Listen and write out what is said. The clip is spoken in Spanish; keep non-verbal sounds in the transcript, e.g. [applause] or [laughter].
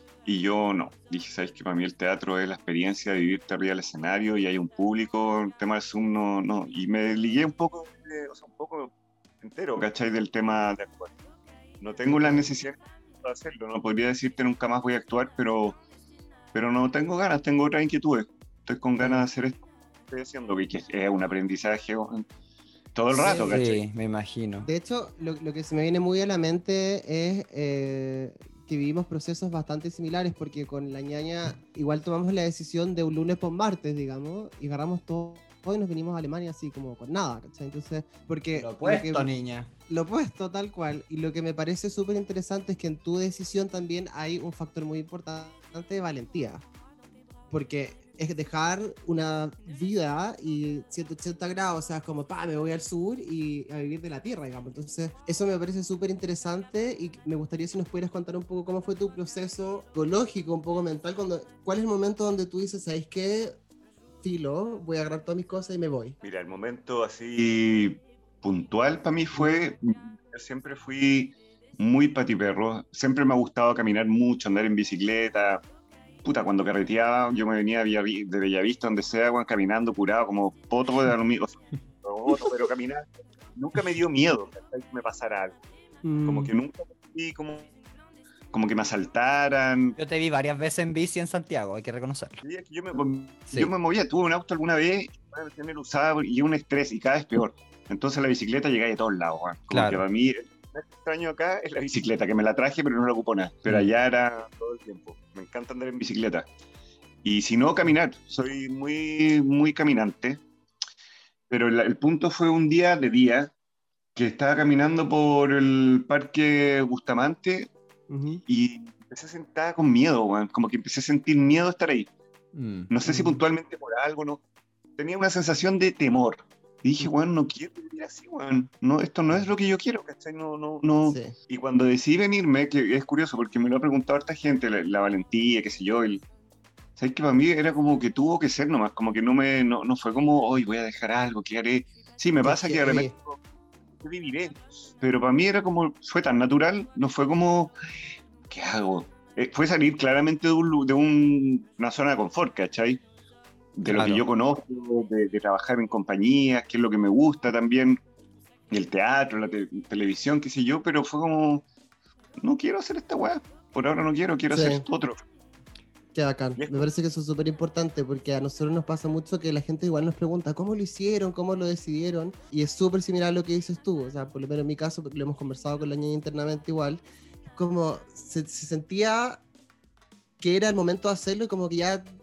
y yo no. Dije, ¿sabes que Para mí el teatro es la experiencia de vivirte arriba del escenario y hay un público, el tema de Zoom no, no. Y me desligué un poco, de- o sea, un poco entero, ¿cachai? Del tema de actuar. No tengo la necesidad de hacerlo, no podría decirte nunca más voy a actuar, pero, pero no tengo ganas, tengo otras inquietudes. Estoy con ganas de hacer esto estoy haciendo, que es un aprendizaje todo el rato, ¿cachai? Sí, me imagino. De hecho, lo, lo que se me viene muy a la mente es eh, que vivimos procesos bastante similares, porque con la ñaña igual tomamos la decisión de un lunes por martes, digamos, y agarramos todo y nos venimos a Alemania así como con nada, ¿cachai? Entonces, porque... Lo lo opuesto, que- niña. Lo opuesto, tal cual. Y lo que me parece súper interesante es que en tu decisión también hay un factor muy importante de valentía. Porque es dejar una vida y 180 grados, o sea, es como, pa, me voy al sur y a vivir de la tierra, digamos. Entonces, eso me parece súper interesante y me gustaría si nos pudieras contar un poco cómo fue tu proceso psicológico, un poco mental, cuando, cuál es el momento donde tú dices, ¿sabes qué? Filo, voy a agarrar todas mis cosas y me voy. Mira, el momento así puntual para mí fue, yo siempre fui muy patiperro, siempre me ha gustado caminar mucho, andar en bicicleta. Puta, cuando carreteaba, yo me venía de Bellavista, donde sea, caminando, curado, como poto de aluminio, poto, [laughs] pero caminar. Nunca me dio miedo que me pasara algo. Como que nunca me sentí como, como que me asaltaran, Yo te vi varias veces en bici en Santiago, hay que reconocerlo. Sí, es que yo me, Sí. yo me movía, tuve un auto alguna vez, tener usado y un estrés y cada vez peor. Entonces la bicicleta llegaba de todos lados. Como Claro. que para mí más extraño acá es la bicicleta, que me la traje pero no la ocupo nada. Pero Mm. allá era todo el tiempo. Me encanta andar en bicicleta. Y si no, caminar. Soy muy, muy caminante. Pero la- el punto fue un día de día que estaba caminando por el parque Bustamante Ujú. y empecé a sentar con miedo, weón. Como que empecé a sentir miedo estar ahí. Mm. No sé si Mm. puntualmente por algo, no. Tenía una sensación de temor. Y dije, weón, no quiero vivir así, weón. No, esto no es lo que yo quiero, ¿cachai? No, no, no. Sí. Y cuando decidí venirme, que es curioso porque me lo ha preguntado harta gente, la, la valentía, qué sé yo, el... ¿Sabes que para mí era como que tuvo que ser nomás? Como que no me, no, no fue como, hoy voy a dejar algo, ¿qué haré? Sí, me pasa que de repente digo, ¿qué viviré? Pero para mí era como, fue tan natural, no fue como, ¿qué hago? Eh, fue salir claramente de, un, de un- una zona de confort, ¿cachai? De lo Claro. que yo conozco, de, de trabajar en compañías, que es lo que me gusta también, el teatro, la te- televisión, qué sé yo, pero fue como, no quiero hacer esta weá, por ahora no quiero, quiero Sí. hacer esto otro. Qué bacán. Me parece que eso es súper importante porque a nosotros nos pasa mucho que la gente igual nos pregunta cómo lo hicieron, cómo lo decidieron. Y es súper similar a lo que dices tú. O sea, por lo menos en mi caso, lo hemos conversado con la niña internamente igual. Como se, se sentía que era el momento de hacerlo y como que ya